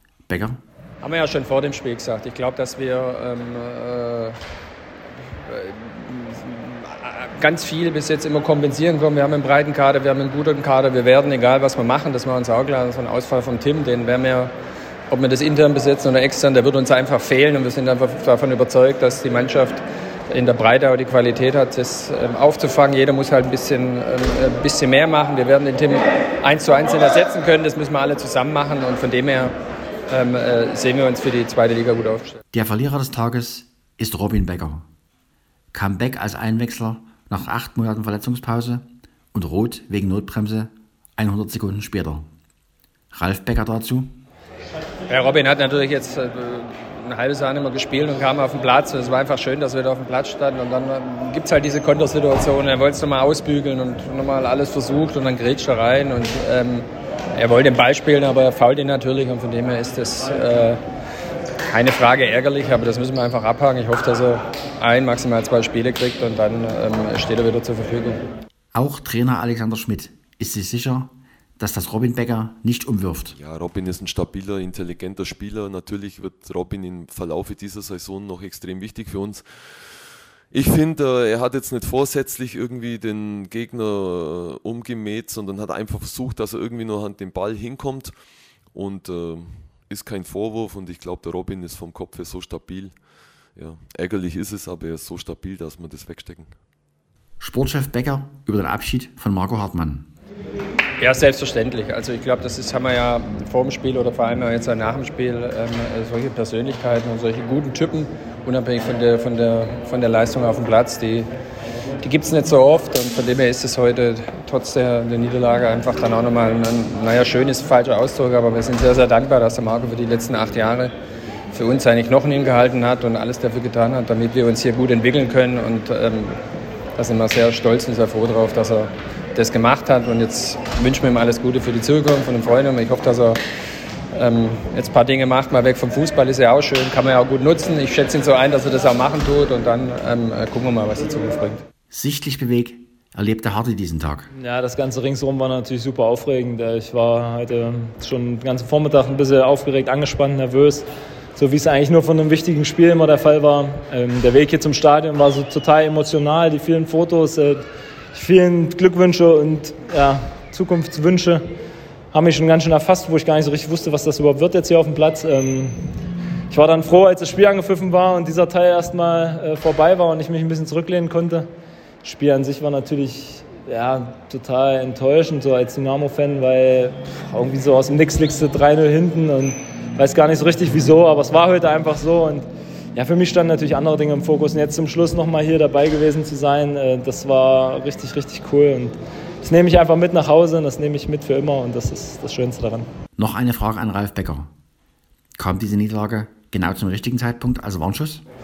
Becker? Haben wir ja schon vor dem Spiel gesagt. Ich glaube, dass wir ähm, äh, ganz viel bis jetzt immer kompensieren können. Wir haben einen breiten Kader, wir haben einen guten Kader. Wir werden, egal was wir machen, das war uns auch klar, so ein Ausfall vom Tim, den werden wir, ob wir das intern besetzen oder extern, der wird uns einfach fehlen. Und wir sind einfach davon überzeugt, dass die Mannschaft in der Breite auch die Qualität hat, das ähm, aufzufangen. Jeder muss halt ein bisschen, ähm, ein bisschen mehr machen. Wir werden den Tim eins zu eins ersetzen können. Das müssen wir alle zusammen machen. Und von dem her ähm, äh, sehen wir uns für die zweite Liga gut aufgestellt. Der Verlierer des Tages ist Robin Becker. Comeback als Einwechsler nach acht Monaten Verletzungspause und Rot wegen Notbremse 100 Sekunden später. Ralf Becker dazu. Ja, Robin hat natürlich jetzt äh, ein halbes Jahr nicht mehr gespielt und kam auf den Platz. Es war einfach schön, dass wir da auf dem Platz standen. Und dann äh, gibt es halt diese Kontersituation. Er wollte es nochmal ausbügeln und nochmal alles versucht und dann grätscht er rein. Und ähm, er wollte den Ball spielen, aber er fault ihn natürlich. Und von dem her ist das äh, keine Frage ärgerlich, aber das müssen wir einfach abhaken. Ich hoffe, dass er ein, maximal zwei Spiele kriegt und dann ähm, steht er wieder zur Verfügung. Auch Trainer Alexander Schmidt ist sich sicher, dass das Robin Becker nicht umwirft. Ja, Robin ist ein stabiler, intelligenter Spieler. Natürlich wird Robin im Verlauf dieser Saison noch extrem wichtig für uns. Ich finde, er hat jetzt nicht vorsätzlich irgendwie den Gegner äh, umgemäht, sondern hat einfach versucht, dass er irgendwie noch an den Ball hinkommt. Und äh, ist kein Vorwurf und ich glaube, der Robin ist vom Kopf her so stabil. Ja, ärgerlich ist es, aber er ist so stabil, dass wir das wegstecken. Sportchef Becker über den Abschied von Marco Hartmann. Ja, selbstverständlich. Also ich glaube, das ist, haben wir ja vor dem Spiel oder vor allem jetzt nach dem Spiel ähm, solche Persönlichkeiten und solche guten Typen, unabhängig von der, von der, von der Leistung auf dem Platz, die, die gibt es nicht so oft. Und von dem her ist es heute trotz der, der Niederlage einfach dann auch nochmal ein, naja, schön falscher Ausdruck, aber wir sind sehr, sehr dankbar, dass der Marco für die letzten acht Jahre für uns eigentlich Knochen hingehalten hat und alles dafür getan hat, damit wir uns hier gut entwickeln können. Und ähm, da sind wir sehr stolz und sehr froh drauf, dass er das gemacht hat. Und jetzt wünschen wir ihm alles Gute für die Zukunft von den Freunden. Ich hoffe, dass er ähm, jetzt ein paar Dinge macht, mal weg vom Fußball, ist ja auch schön, kann man ja auch gut nutzen. Ich schätze ihn so ein, dass er das auch machen tut und dann ähm, gucken wir mal, was die Zukunft bringt. Sichtlich bewegt erlebte Hardy diesen Tag? Ja, das ganze ringsherum war natürlich super aufregend. Ich war heute schon den ganzen Vormittag ein bisschen aufgeregt, angespannt, nervös. So wie es eigentlich nur von einem wichtigen Spiel immer der Fall war. Ähm, der Weg hier zum Stadion war so total emotional. Die vielen Fotos, äh, vielen Glückwünsche und ja, Zukunftswünsche haben mich schon ganz schön erfasst, wo ich gar nicht so richtig wusste, was das überhaupt wird jetzt hier auf dem Platz. Ähm, ich war dann froh, als das Spiel angepfiffen war und dieser Teil erstmal äh, vorbei war und ich mich ein bisschen zurücklehnen konnte. Das Spiel an sich war natürlich ja, total enttäuschend, so als Dynamo-Fan, weil irgendwie so aus dem Nix liegst du 3-0 hinten und weiß gar nicht so richtig wieso, aber es war heute einfach so und ja, für mich standen natürlich andere Dinge im Fokus. Und jetzt zum Schluss nochmal hier dabei gewesen zu sein, äh, das war richtig, richtig cool. Und das nehme ich einfach mit nach Hause und das nehme ich mit für immer und das ist das Schönste daran. Noch eine Frage an Ralf Becker. Kam diese Niederlage genau zum richtigen Zeitpunkt als Warnschuss?